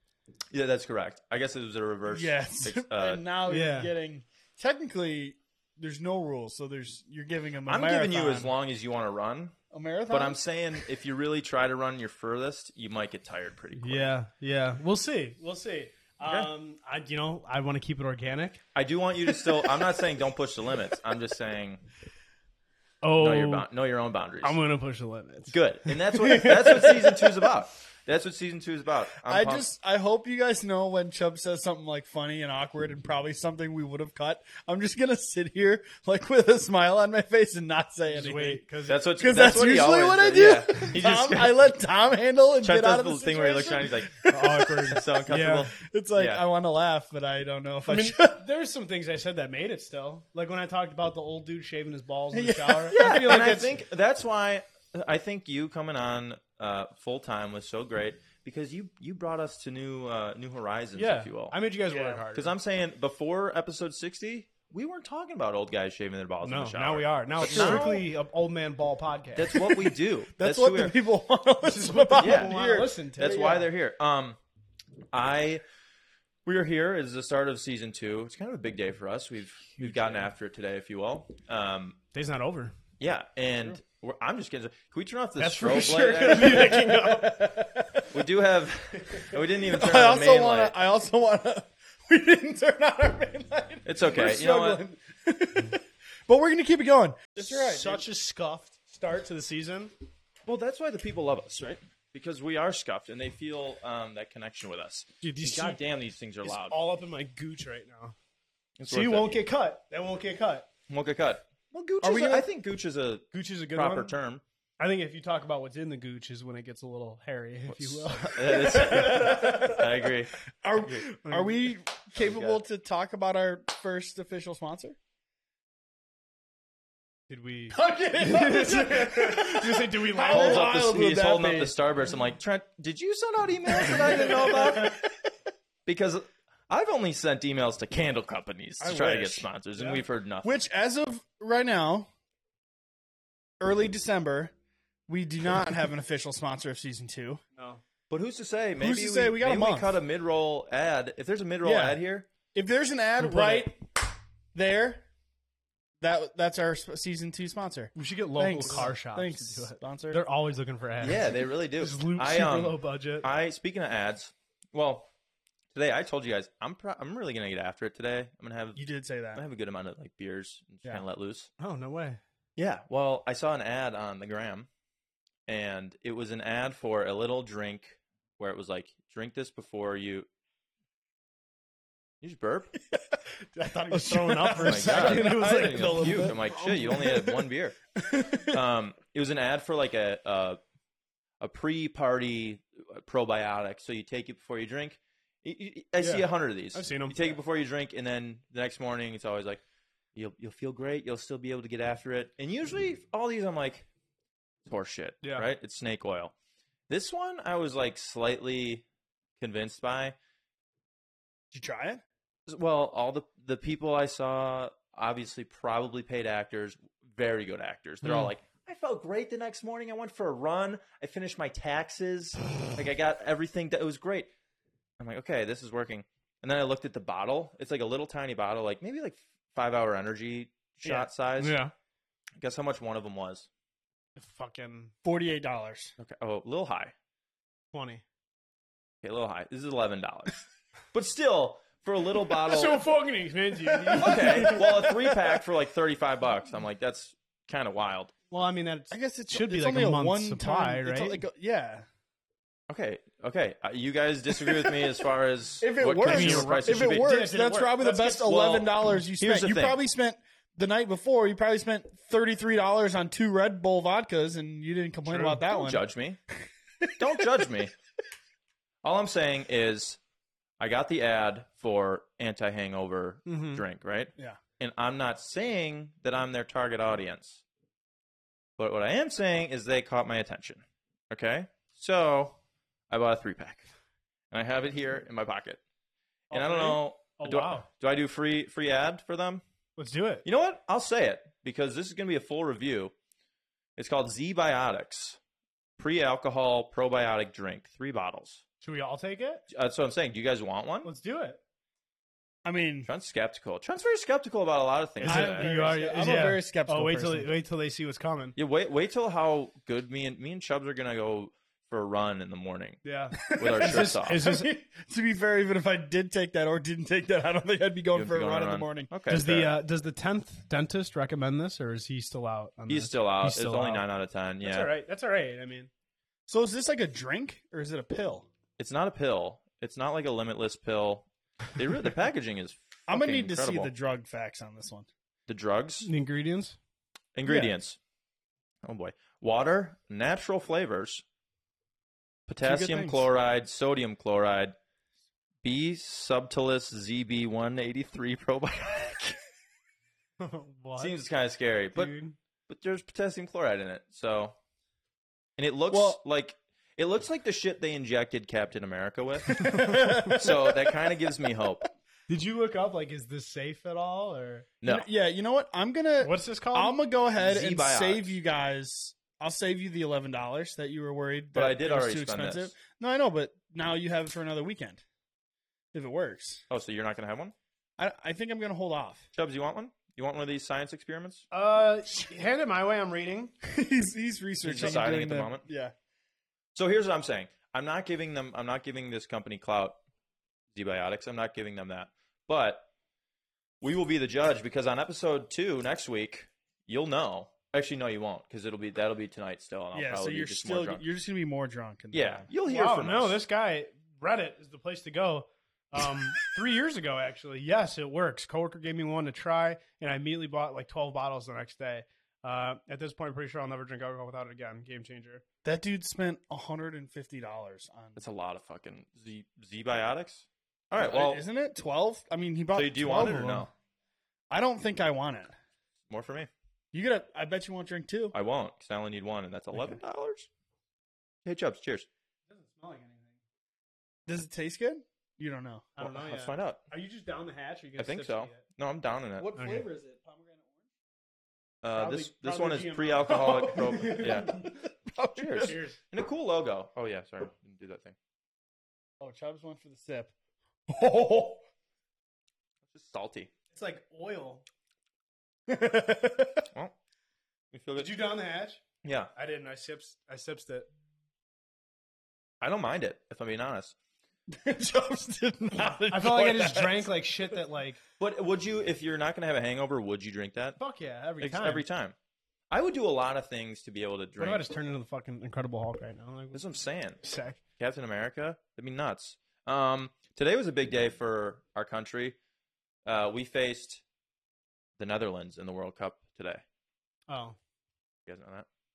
yeah, that's correct. I guess it was a reverse. Yes. ex- uh, and now yeah. you're getting. Technically, there's no rules, so there's you're giving him. A I'm marathon, giving you as long as you want to run, a marathon. but I'm saying if you really try to run your furthest, you might get tired pretty quick. Yeah, yeah. We'll see. We'll see. Um, I, you know, I want to keep it organic. I do want you to still. I'm not saying don't push the limits. I'm just saying Oh, know your bound know your own boundaries. I'm gonna push the limits. Good, and that's what that's what season two's about. That's what season two is about. I'm I pumped. just I hope you guys know when Chubb says something like funny and awkward and probably something we would have cut. I'm just gonna sit here like with a smile on my face and not say Just anything. wait, because that's what Because that's, what he usually always what I do. does, yeah. He Tom, just I let Tom handle and Chet get out does of the the thing where he looks around. situation. He's like awkward. so uncomfortable. It's like Yeah. I want to laugh, but I don't know if I, I mean, should. there's some things I said that made it still. Like when I talked about the old dude shaving his balls in the Yeah. shower. Yeah. I feel like and I that's- think that's why I think you coming on uh, full time was so great because you you brought us to new uh, new horizons, yeah, if you will. I made you guys Yeah. work hard. Because I'm saying before episode sixty, we weren't talking about old guys shaving their balls in no, the shower. now we are. Now it's now- strictly an old man ball podcast. That's what we do. That's, who what we the are. people want to listen about. people People yeah, wanna here. listen to. That's it. why Yeah. they're here. Um, I we are here is the start of season two. It's kind of a big day for us. We've we've gotten after it today, if you will. Um, day's not over. yeah, and we're, I'm just gonna. Can we turn off the That's for strobe sure. light? we do have. and We didn't even turn on I the also main want light. to. I also want to. We didn't turn on our main light. It's okay. We're You know what? struggling. but we're gonna keep it going. Such a scuffed start to the season. Well, that's why the people love us, right? because we are scuffed and they feel um, that connection with us. Dude, these God damn, these things are It's loud. all up in my gooch right now. It's so you worth it. won't get cut. That won't get cut. Won't get cut. Well, gooch Are we is a- gonna, I think gooch is a gooch is a good proper one. term. I think if you talk about what's in the gooch is when it gets a little hairy, if you will. That is- I agree. Are, are we capable God. to talk about our first official sponsor? Did we? I you say, did we How laugh? Holds old up the, wild would he's that holding be? up the starburst. I'm like, Trent, did you send out emails that I didn't know about? Because I've only sent emails to candle companies to I try to get wish. sponsors, and Yeah. we've heard nothing. Which, as of right now, early December, we do not have an official sponsor of season two. No. But who's to say? Maybe to we, say? We got a maybe month. cut a mid-roll ad. If there's a mid-roll Yeah. ad here, If there's an We'll ad put right there, that that's our sp- season two sponsor. We should get local Thanks. car shops Thanks, to do it. sponsor. They're always looking for ads. yeah, they really do. Just loot, I super um, low budget. I speaking of ads, well, today I told you guys I'm pro- I'm really gonna get after it today. I'm gonna have you did say I that. have a good amount of like beers and just Yeah. kind of let loose. oh no way. Yeah. Well, I saw an ad on the gram, and it was an ad for a little drink where it was like, drink this before you. You just burp. I thought he was throwing up for Oh my a God. second. It was I like didn't a little puke. bit. I'm like, shit, you only had one beer. um, it was an ad for like a a, a pre-party uh, probiotic. So you take it before you drink. You- you- I see Yeah. a hundred of these. I've seen 'em. You take it before you drink, and then the next morning, it's always like you'll you'll feel great. You'll still be able to get after it. And usually, all these, I'm like, it's horseshit. Yeah. Right? It's snake oil. This one, I was like slightly convinced by. Did you try it? Well, all the the people I saw, obviously, probably paid actors, very good actors. They're all Mm. like, I felt great the next morning. I went for a run. I finished my taxes. like I got everything. That, it was great. I'm like, okay, this is working. And then I looked at the bottle. It's like a little tiny bottle, like maybe like five hour energy shot Yeah. size. Yeah. Guess how much one of them was? Fucking Forty eight dollars. Okay, oh, a little high. twenty. Okay, a little high. This is eleven dollars, but still for a little bottle. fucking expensive. okay, well, a three pack for like thirty five bucks. I'm like, that's kind of wild. Well, I mean that's. I guess it Should be it's like a only month's one supply, time, it's right? like a- yeah. Okay, okay. Uh, you guys disagree with me as far as If it what works, consumer prices if should it be. Did it- works, did it that's work? probably Let's the best get- well, eleven dollars you here's spent. the You thing. probably spent the night before. You probably spent thirty three dollars on two Red Bull vodkas, and you didn't complain True. about that Don't one. judge me. Don't judge me. All I'm saying is, I got the ad for anti hangover Mhm. drink, right? Yeah. And I'm not saying that I'm their target audience, but what I am saying is they caught my attention. Okay, so I bought a three pack, and I have it here in my pocket. And I don't Okay. know. Oh, do, I, wow. do I do free free ad for them? Let's do it. You know what? I'll say it because this is going to be a full review. It's called Z-Biotics, pre-alcohol probiotic drink, three bottles. Should we all take it? Uh, That's what I'm saying. Do you guys want one? Let's do it. I mean, Trent's skeptical. Trent's very skeptical about a lot of things. Is I'm it- today. you are- very- I'm yeah. a very skeptical. Oh, wait till person. wait till they see what's coming. Yeah, wait, wait till how good me and me and Chubbs are going to go for a run in the morning Yeah. with our shirts off. Is this, to be fair, even if I did take that or didn't take that, I don't think I'd be going You'd for a be going run in on- the morning. Okay. does the fair. uh, does the tenth dentist recommend this, or is he still out? On he's this? still out. he's still it's only out. nine out of ten. Yeah, That's all right. That's all right. I mean, So is this like a drink or is it a pill? it's not a pill. It's not like a limitless pill. They really, the packaging is. I'm gonna fucking need to see incredible. the drug facts on this one. the drugs. the ingredients. Ingredients. Oh boy. Water, natural flavors, potassium things. chloride, sodium chloride, B subtilis ZB183 probiotic. what? Seems kind of scary, but Dude. but there's potassium chloride in it. So and it looks Well- like it looks like the shit they injected Captain America with. so that kind of gives me hope. Did you look up like is this safe at all or No. Yeah, you know what? I'm gonna what's this called? I'm gonna go ahead and Z-Biotics. save you guys. I'll save you the eleven dollars that you were worried. But that I did it was already too spend this. expensive. No, I know, but now you have it for another weekend. If it works, Oh, so you're not going to have one? I, I think I'm gonna hold off. Chubbs, you want one? You want one of these science experiments? uh, hand it my way. I'm reading. he's he's researching deciding doing at the moment? Yeah, So here's what I'm saying. I'm not giving them. I'm not giving this company clout. Zbiotics. I'm not giving them that. But we will be the judge because on episode two next week, you'll know. Actually, no, you won't because it'll be that'll be tonight still. And I'll yeah, probably so be you're just still more drunk. you're just gonna be more drunk. In the yeah, morning. you'll hear wow, from no, us. this guy Reddit is the place to go. Um, three years ago, actually, yes, it works. Coworker gave me one to try, and I immediately bought like twelve bottles the next day. Uh, at this point, I'm pretty sure I'll never drink alcohol without it again. Game changer. that dude spent 150 dollars on. That's a lot of fucking Z Z biotics. All right, well, isn't it 12? I mean, he bought. so you do you 12 want it of or them. no? I don't think I want it. More for me? You gotta. I bet you won't drink two. I won't because I only need one, and that's eleven dollars. Hey, Chubbs, cheers. doesn't smell like anything. Does it taste good? You don't know. I don't Well, know. Let's yet. find out. Are you just down the hatch? Or are you I gonna think sip so. it yet? No, I'm down in it. What Okay. flavor is it? Pomegranate Uh, Probably- this this probably one is GMO. pre-alcoholic. pro- yeah. orange. Cheers. Cheers. And a cool logo. Oh yeah, sorry, didn't do that thing. Oh, Chubbs went for the sip. Oh. It's just salty. It's like oil. Well, you feel Did good? you down the hatch? yeah, I didn't. I sips. I sips it. I don't mind it if I'm being honest. Chubbs did not. I felt like I enjoy just that. drank like shit. That like But would you, if you're not gonna have a hangover, would you drink that fuck yeah every Ex- time. every time? I would do a lot of things to be able to What drink. if I just turned into the fucking Incredible Hulk right now? Like, That's what I'm saying. sick. Captain America. That'd be nuts. Um, today was a big day for our country. Uh, we faced the Netherlands in the World Cup today. Oh, You guys know that?